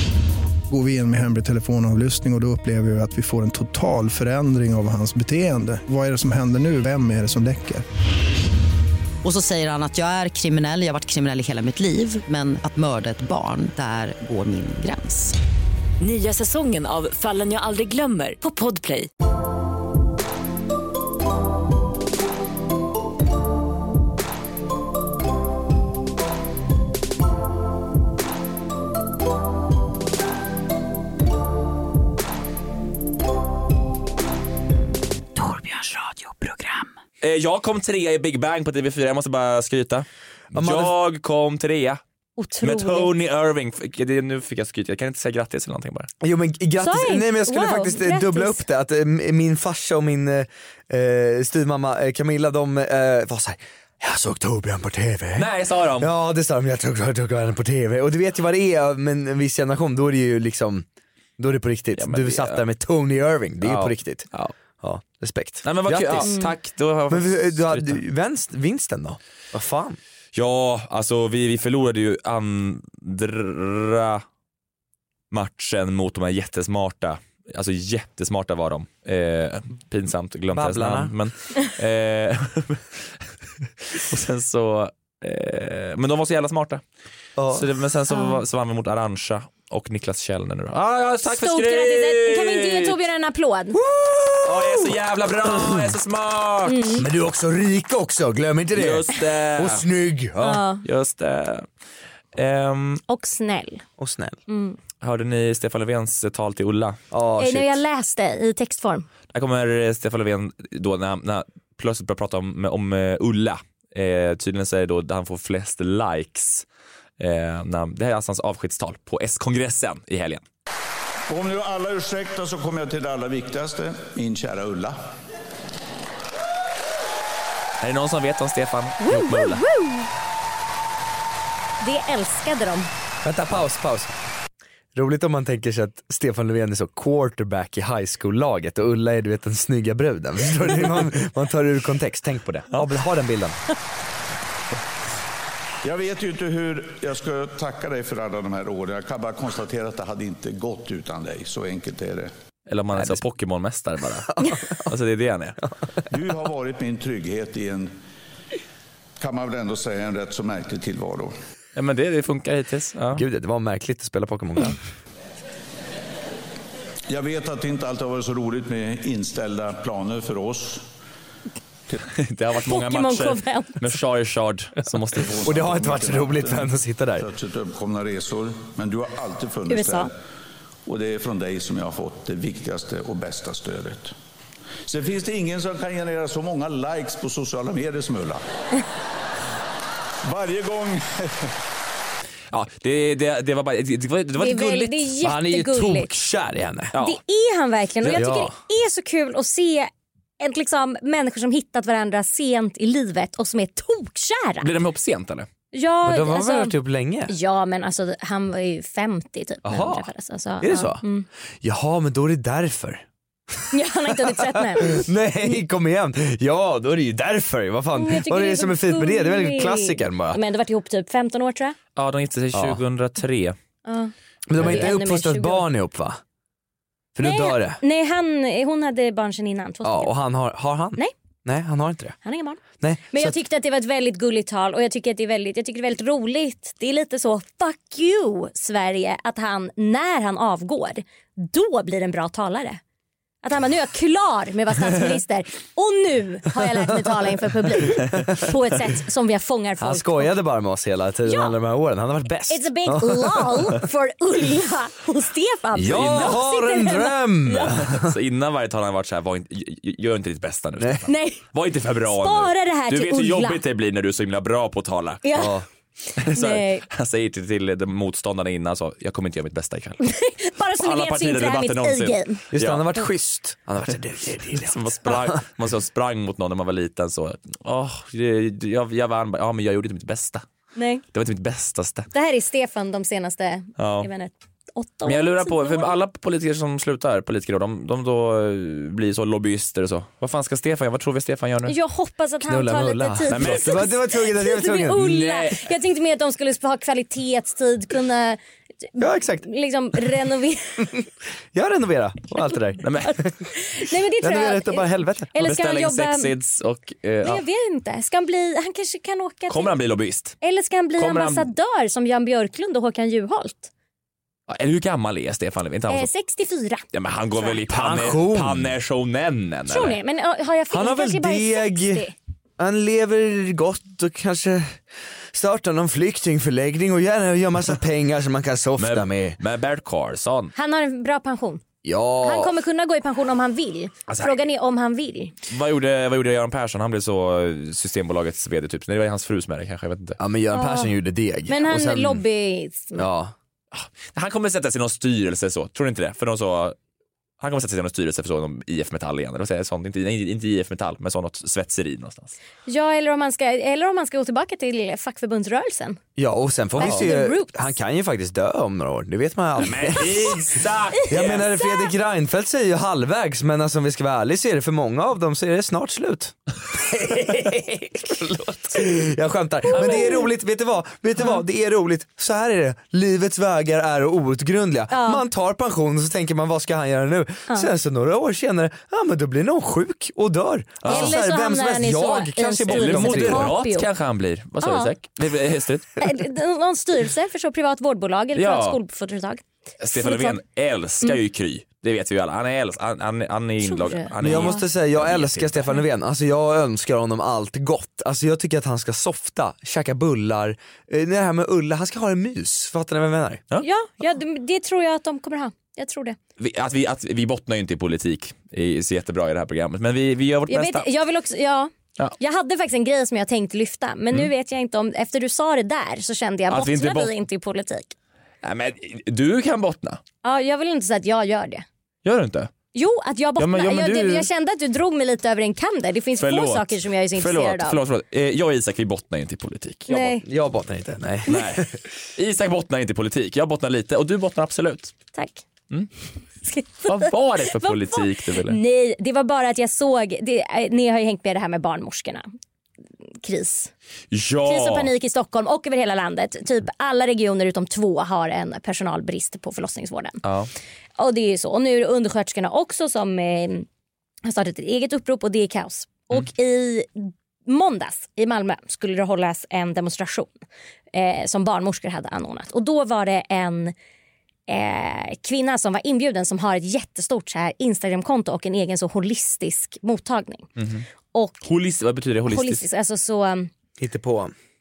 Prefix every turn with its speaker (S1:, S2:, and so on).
S1: Går vi in med hemlig telefonavlyssning och, och då upplever vi att vi får en total förändring av hans beteende. Vad är det som händer nu? Vem är det som läcker?
S2: Och så säger han att jag är kriminell, jag har varit kriminell i hela mitt liv men att mörda ett barn, där går min gräns.
S3: Nya säsongen av Fallen jag aldrig glömmer på Podplay.
S4: Torbjörns radioprogram. Eh, Jag kom trea i Big Bang på TV4, jag måste bara skryta. Jag kom trea. Med Tony Irving. Fick- det- Nu fick jag skryta, jag kan inte säga grattis eller någonting bara.
S5: Jo men grattis,
S4: Sorry.
S5: nej men jag skulle
S4: Wow,
S5: faktiskt eh,
S4: grattis.
S5: dubbla upp det att eh, m- min farsa och min eh, eh, styvmamma eh, Camilla de eh, var såhär jag såg Torbjörn på TV.
S4: Nej sa de.
S5: Ja det sa de, jag såg Torbjörn på TV. Och du vet ju vad det är med en viss generation, då är det ju liksom, då är det på riktigt. du satt där med Tony Irving, det är
S4: Ja.
S5: på riktigt. Ja, respekt.
S4: Nej, men vad kul.
S5: Grattis.
S4: Ja, tack, då har jag
S5: men
S4: fått
S5: eh, du hade
S4: skryta.
S5: vänst, vinsten då? Vad fan?
S4: Ja, alltså vi, vi förlorade ju andra matchen mot de här jättesmarta. Alltså jättesmarta var de. Eh, pinsamt, glömt deras
S5: Babblarna.
S4: namn. Men, eh, och sen så, eh, men de var så jävla smarta. Så det, men sen så,
S6: Ja.
S4: var- så vann vi mot Arantxa och Niklas Källner nu då. Ah, ja, tack för
S6: Stort
S4: skryt!
S6: grattis! Eh, Kan vi inte ge Torbjörn Mm. en applåd?
S4: Ja, jag är så jävla bra, jag är så smart!
S6: Mm.
S5: Men du är också rik också, glöm inte det.
S4: Just det.
S5: Och snygg.
S6: Ja.
S4: Just det. Ehm,
S6: Och snäll.
S5: och snäll.
S6: Mm.
S4: Hörde ni Stefan Löfvens tal till Ulla?
S5: Ja,
S6: Eh, när jag läste i textform.
S4: Här kommer eh, Stefan Löfven då när, när plötsligt börjar prata om, om eh, Ulla. Eh, tydligen så är det då där han får flest likes. Eh, när, det här är alltså hans avskedstal på S-kongressen i helgen.
S7: Och om nu alla ursäktar så kommer jag till det allra viktigaste, min kära Ulla.
S4: Är det någon som vet om Stefan ihop med Ulla?
S6: Det älskade de.
S5: Vänta, paus, paus. Roligt om man tänker sig att Stefan Löfven är så quarterback i high school-laget och Ulla är du vet den snygga bruden. Förstår du? Man, man tar ur kontext, tänk på det. Ja, men ha den bilden.
S7: Jag vet ju inte hur jag ska tacka dig för alla de här åren. Jag kan bara konstatera att det hade inte gått utan dig. Så enkelt är det.
S4: Eller om han är så Pokémonmästare bara. alltså det är det han är.
S7: Du har varit min trygghet i en, kan man väl ändå säga, en rätt så märklig tillvaro.
S4: Ja men det, det funkar hittills. Ja.
S5: Gud, det var märkligt att spela Pokémon.
S6: Mm.
S5: där.
S7: Jag vet att det inte alltid har varit så roligt med inställda planer för oss.
S4: Det har varit många matcher med Charizard som måste
S7: Och att sitta där. Plötsligt uppkomna resor, men du har alltid funnits
S4: USA.
S7: där. Och det är från dig som jag har fått det viktigaste och bästa stödet. Sen finns det ingen som kan generera så många likes på sociala medier som Ulla. Varje gång...
S4: Ja, det, det, det var bara, det, det var, det var
S6: Det är
S4: lite
S6: väl-
S4: gulligt.
S6: det är Han är ju jättegulligt.
S4: i henne.
S6: Det är han verkligen och jag tycker
S4: Ja.
S6: det är så kul att se en, liksom, människor som hittat varandra sent i livet och som är tokkära.
S4: Blev de ihop sent eller?
S6: Ja,
S4: Men de har
S6: alltså,
S5: typ-
S4: varit ihop länge?
S6: Ja men alltså han var ju 50 typ när
S5: Aha.
S6: de träffades. Alltså,
S5: Är det
S6: ja,
S5: så?
S6: Mm.
S5: Jaha, men då är det därför.
S6: Ja, han har inte hunnit tröttna
S5: Mm.
S6: än.
S5: Nej, kom igen. Ja, då är det ju därför. Vad fan,
S6: Mm, jag tycker
S5: vad är
S6: det
S5: det
S6: är
S5: som
S6: så
S5: är fint med det? Det är väl
S6: gulligt.
S5: klassikern bara.
S6: De har ändå varit ihop typ 15 år tror jag.
S4: Ja, de gifte sig
S5: Ja.
S4: 2003.
S6: Ja.
S5: Men de har
S6: Det är
S5: inte
S6: ännu mer
S5: uppfostrat
S6: 20 år.
S5: barn ihop va? För då
S6: Nej,
S5: dör det.
S6: Nej han, hon hade barn sedan innan. Två
S5: Ja,
S6: stycken.
S5: och han har, har han?
S6: Nej.
S5: Nej, han har inte det.
S6: Han har inga barn.
S5: Nej.
S6: Men
S5: så
S6: jag tyckte att det var ett väldigt gulligt tal och jag tycker att det är väldigt, jag tycker det är väldigt roligt. Det är lite så fuck you Sverige att han när han avgår då blir en bra talare. Att han bara, nu är jag klar med att vara statsminister och nu har jag lärt mig tala inför publik på ett sätt som jag fångar folk.
S5: Han skojade bara med oss hela tiden
S6: Ja.
S5: alla de här åren. Han har varit bäst.
S6: It's a big lol for Ulla och Stefan.
S5: Jag har en dröm!
S4: Så innan varje tal har han varit så här, var inte, g- g- gör inte ditt bästa nu. Stefan.
S6: Nej.
S4: Var inte för bra
S6: Spara
S4: nu.
S6: det här
S4: Du
S6: till
S4: vet hur
S6: Ulla.
S4: jobbigt det blir när du är så himla bra på att tala.
S6: Ja.
S4: Så
S6: Nej.
S4: här, han säger till, till de motståndarna innan så, jag kommer inte göra mitt bästa ikväll.
S6: Bara så ni vet så inte det här är mitt A-game.
S5: schysst.
S4: Han har varit, det, det, det. Man, sprang, man så sprang mot någon när man var liten så, åh, det- det- jag, jag vann, ja men jag gjorde inte mitt bästa.
S6: Nej.
S4: Det var inte mitt bästaste.
S6: Det här är Stefan de senaste
S4: Ja.
S6: jag menar, åtta
S4: Men jag
S6: åren,
S4: lurar
S6: tio
S4: på, för
S6: åren.
S4: alla politiker som slutar, politiker då, de, de då eh, blir så lobbyister och så. Vad fan ska Stefan göra? Vad tror vi Stefan gör nu?
S6: Jag hoppas att han
S4: Knulla
S6: tar
S4: med
S6: lite
S4: Ulla.
S6: tid
S4: Nej, men-
S6: för
S4: Det var-
S5: det var tvungen, det var
S6: tid med
S5: tvungen.
S6: Ulla.
S5: Nej.
S6: Jag tänkte mer att de skulle ha kvalitetstid, kunna
S5: Ja exakt.
S6: liksom renovera.
S5: Jag renoverar och allt det där. Nej, men.
S6: Nej men det tror
S5: Renovera
S6: jag.
S5: ett och bara helvete.
S6: Eller ska han
S4: Beställning
S6: jobba...
S4: sexsids och... Eh,
S6: Nej,
S4: ja.
S6: jag vet inte. Ska han bli... Han kanske kan åka
S4: Kommer
S6: till...
S4: han bli lobbyist?
S6: Eller ska han bli
S4: Kommer han-
S6: ambassadör som Jan Björklund och Håkan Juholt?
S4: Ja, Eller hur gammal är Stefan Löfven? Inte han
S6: Eh,
S4: som-
S6: 64.
S4: Ja, men han går väl i
S5: Pension.
S4: pension. pensionen?
S6: Tror
S4: eller?
S6: ni? Men ja, har jag fel?
S5: Han har
S6: Det kanske
S5: väl
S6: bara är
S5: deg,
S6: 60.
S5: han lever gott och kanske startar någon flyktingförläggning och gärna gör massa pengar som man kan softa med.
S4: Men Bert Karlsson.
S6: Han har en bra pension.
S5: Ja.
S6: Han kommer kunna gå i pension om han vill.
S4: Alltså,
S6: Frågan är om han vill.
S4: Vad gjorde, vad gjorde Göran Persson? Han blev så eh, Systembolagets vd typ. Nej, det var ju hans frus med det kanske, jag vet inte.
S5: Ja men Göran
S6: Ja. Persson
S5: gjorde deg.
S6: Men han lobbyism.
S5: Ja.
S4: Han kommer sätta sig i någon styrelse så, tror du inte det? För de så, han kommer sätta sig i någon styrelse för så, någon IF Metall igen, eller så, sånt, inte, nej, inte IF Metall, men så något svetseri någonstans.
S6: Ja, eller om man ska, eller om man ska gå tillbaka till fackförbundsrörelsen.
S5: Ja och sen får vi
S6: Back to
S5: se,
S6: the roots.
S5: han kan ju faktiskt dö om några år, det vet man aldrig.
S4: Exakt!
S5: Jag menar Fredrik Reinfeldt säger ju halvvägs men alltså, om vi ska vara ärliga så är det för många av dem så är det snart slut. Jag skämtar. Men det är roligt, vet du vad? Vet du vad? Det är roligt. Så här är det, livets vägar är outgrundliga. Man tar pension och så tänker man vad ska han göra nu? Sen så några år senare, ja men då blir någon sjuk och dör. Alltså,
S6: Eller
S5: här,
S6: så
S5: vem
S6: hamnar
S5: som
S6: han i
S5: helst,
S6: så-
S5: jag
S6: en
S5: kanske borde
S4: Eller
S6: styrelse.
S4: moderat
S6: Capio.
S4: kanske han blir. Vad sa
S6: Ja.
S4: du Zack? Det är hästligt.
S6: Eller Någon styrelse för så privat vårdbolag eller
S4: Ja.
S6: privat skolföretag.
S4: Stefan Löfven älskar
S6: Mm.
S4: ju Kry. Det vet vi ju alla. Han är, äls- han, han, han är inloggad. Han är
S5: Men jag måste säga, jag älskar Stefan Löfven. Alltså jag önskar honom allt gott. Alltså jag tycker att han ska softa, käka bullar. Eh, Det här med Ulla, han ska ha en mys. Fattar ni vad jag menar?
S6: Ja, ja, det- det tror jag att de kommer ha. Jag tror det.
S4: Vi, att vi, att vi bottnar ju inte i politik i, så jättebra i det här programmet, men vi, vi gör vårt
S6: Jag, vet,
S4: bästa.
S6: jag vill också, ja.
S4: Ja. Mm.
S6: Jag hade faktiskt en grej som jag tänkte lyfta men nu vet jag inte om, efter du sa det där så kände jag
S4: Att vi inte
S6: bottnar vi
S4: bott-
S6: inte i politik?
S4: Nej, men, du kan bottna.
S6: Ja, jag vill inte säga att jag gör det.
S4: Gör du inte?
S6: Jo, att jag
S4: Ja,
S6: bottnar.
S4: men- ja, men
S6: jag,
S4: du-
S6: det- jag kände att du drog mig lite över en kam där. Det finns få saker som jag är så intresserad
S4: förlåt,
S6: av.
S4: Förlåt, förlåt. Eh, jag och Isak vi bottnar ju inte i politik. Jag
S6: Nej.
S4: bott-
S5: Jag bottnar inte, nej.
S4: Nej. Isak bottnar inte i politik, jag bottnar lite och du bottnar absolut.
S6: Tack.
S4: Mm. Vad var det för
S6: Vad var- Mm.
S4: politik du ville?
S6: Nej, det var bara att jag såg, det, eh, ni har ju hängt med i det här med barnmorskorna. Kris. Kris och
S4: Ja,
S6: panik i Stockholm och över hela landet. Typ alla regioner utom två har en personalbrist på förlossningsvården.
S4: ja.
S6: Och det är ju så. Och nu är det undersköterskorna också som eh, har startat ett eget upprop och det är kaos.
S4: Mm.
S6: Och i måndags i Malmö skulle det hållas en demonstration eh, som barnmorskor hade anordnat. Och då var det en eh, kvinna som var inbjuden som har ett jättestort så här Instagramkonto och en egen så holistisk mottagning.
S4: Mhm.
S6: Och
S4: Holis- vad betyder det? Holistiskt?
S6: holistisk, alltså så... um,
S5: Hitta på.